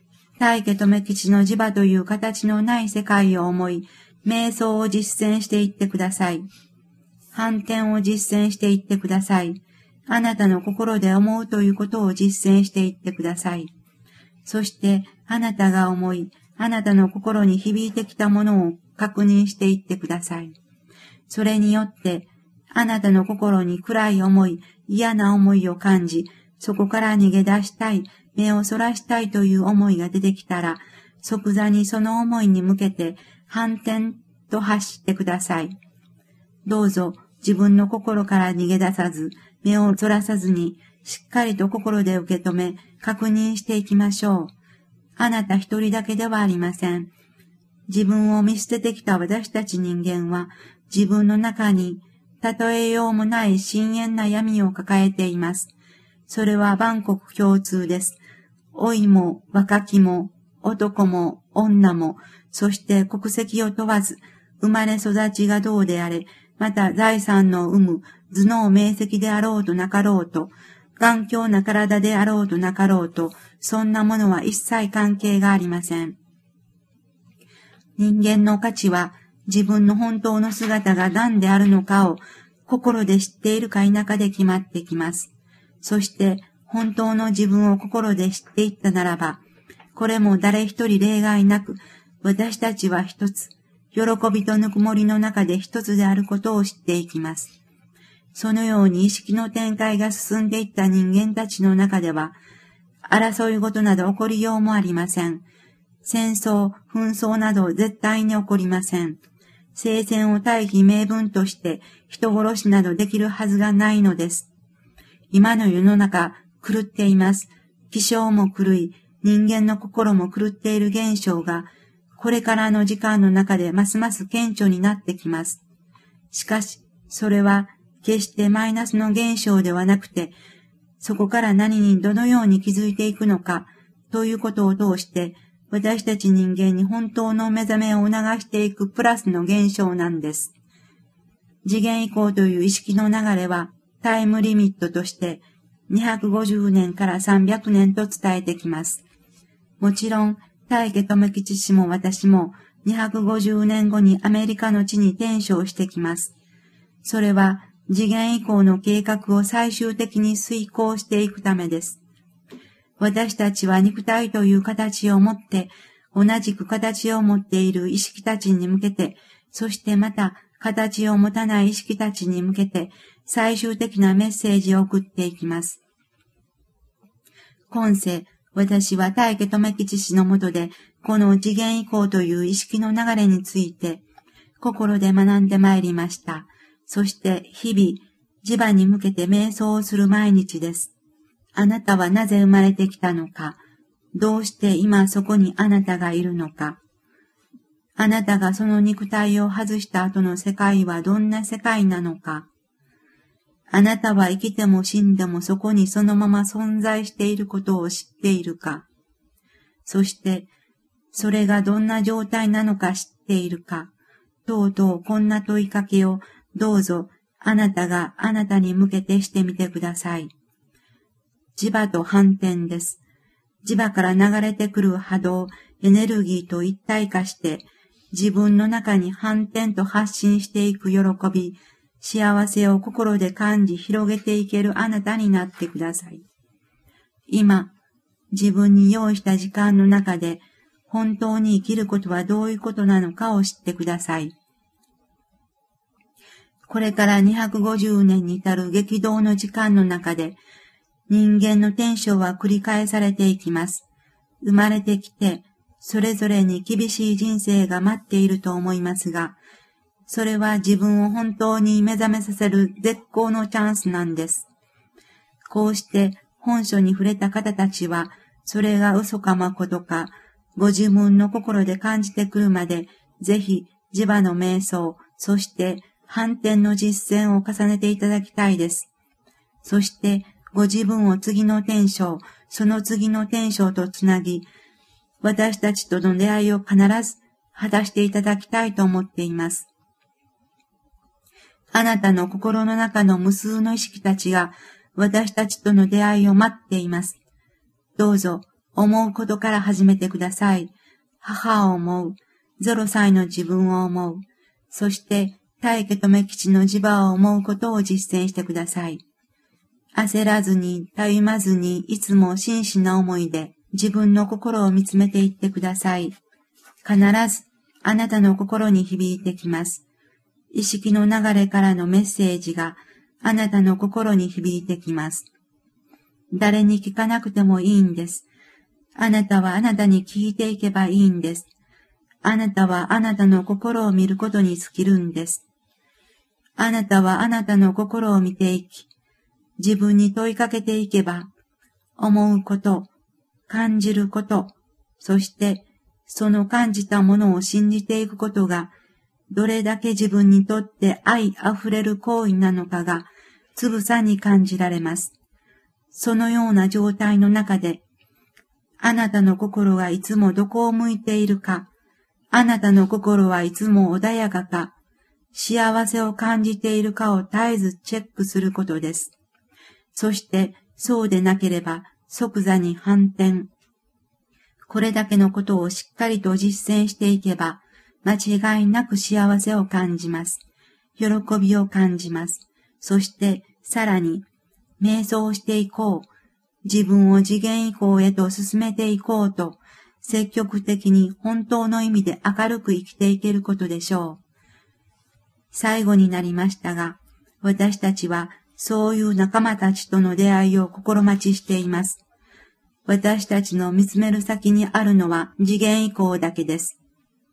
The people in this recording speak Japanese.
大家留吉の磁場という形のない世界を思い、瞑想を実践していってください。反転を実践していってください。あなたの心で思うということを実践していってください。そして、あなたが思い、あなたの心に響いてきたものを確認していってください。それによって、あなたの心に暗い思い、嫌な思いを感じ、そこから逃げ出したい、目をそらしたいという思いが出てきたら、即座にその思いに向けて反転と発してください。どうぞ自分の心から逃げ出さず、目をそらさずに、しっかりと心で受け止め、確認していきましょう。あなた一人だけではありません。自分を見捨ててきた私たち人間は、自分の中に、例えようもない深淵な闇を抱えています。それは万国共通です。老いも若きも男も女も、そして国籍を問わず、生まれ育ちがどうであれ、また財産の有無、頭脳明晰であろうとなかろうと、頑強な体であろうとなかろうと、そんなものは一切関係がありません。人間の価値は自分の本当の姿が何であるのかを心で知っているか否かで決まってきます。そして本当の自分を心で知っていったならば、これも誰一人例外なく、私たちは一つ、喜びとぬくもりの中で一つであることを知っていきます。そのように意識の展開が進んでいった人間たちの中では、争い事など起こりようもありません。戦争、紛争など絶対に起こりません。聖戦を大義名分として人殺しなどできるはずがないのです。今の世の中、狂っています。気象も狂い、人間の心も狂っている現象が、これからの時間の中でますます顕著になってきます。しかし、それは決してマイナスの現象ではなくて、そこから何にどのように気づいていくのか、ということを通して、私たち人間に本当の目覚めを促していくプラスの現象なんです。次元以降という意識の流れは、タイムリミットとして250年から300年と伝えてきます。もちろん、大家留吉氏も私も250年後にアメリカの地に転生してきます。それは次元以降の計画を最終的に遂行していくためです。私たちは肉体という形を持って、同じく形を持っている意識たちに向けて、そしてまた形を持たない意識たちに向けて、最終的なメッセージを送っていきます。今世、私は大家留吉氏のもとで、この次元以降という意識の流れについて、心で学んでまいりました。そして日々、地場に向けて瞑想をする毎日です。あなたはなぜ生まれてきたのか、どうして今そこにあなたがいるのか、あなたがその肉体を外した後の世界はどんな世界なのか、あなたは生きても死んでもそこにそのまま存在していることを知っているかそして、それがどんな状態なのか知っているかとうとうこんな問いかけをどうぞあなたがあなたに向けてしてみてください。磁場と反転です。磁場から流れてくる波動、エネルギーと一体化して自分の中に反転と発信していく喜び、幸せを心で感じ広げていけるあなたになってください。今、自分に用意した時間の中で本当に生きることはどういうことなのかを知ってください。これから250年に至る激動の時間の中で人間の転生は繰り返されていきます。生まれてきて、それぞれに厳しい人生が待っていると思いますが、それは自分を本当に目覚めさせる絶好のチャンスなんです。こうして本書に触れた方たちは、それが嘘か誠か、ご自分の心で感じてくるまで、ぜひ磁場の瞑想、そして反転の実践を重ねていただきたいです。そして、ご自分を次の天章、その次の天章とつなぎ、私たちとの出会いを必ず果たしていただきたいと思っています。あなたの心の中の無数の意識たちが私たちとの出会いを待っています。どうぞ思うことから始めてください。母を思う。0歳の自分を思う。そして大家留吉の磁場を思うことを実践してください。焦らずに、たゆまずに、いつも真摯な思いで自分の心を見つめていってください。必ずあなたの心に響いてきます。意識の流れからのメッセージがあなたの心に響いてきます。誰に聞かなくてもいいんです。あなたはあなたに聞いていけばいいんです。あなたはあなたの心を見ることに尽きるんです。あなたはあなたの心を見ていき、自分に問いかけていけば、思うこと、感じること、そしてその感じたものを信じていくことが、どれだけ自分にとって愛あふれる行為なのかが、つぶさに感じられます。そのような状態の中で、あなたの心がいつもどこを向いているか、あなたの心はいつも穏やかか、幸せを感じているかを絶えずチェックすることです。そして、そうでなければ即座に反転。これだけのことをしっかりと実践していけば、間違いなく幸せを感じます。喜びを感じます。そして、さらに、瞑想していこう。自分を次元以降へと進めていこうと、積極的に本当の意味で明るく生きていけることでしょう。最後になりましたが、私たちはそういう仲間たちとの出会いを心待ちしています。私たちの見つめる先にあるのは次元以降だけです。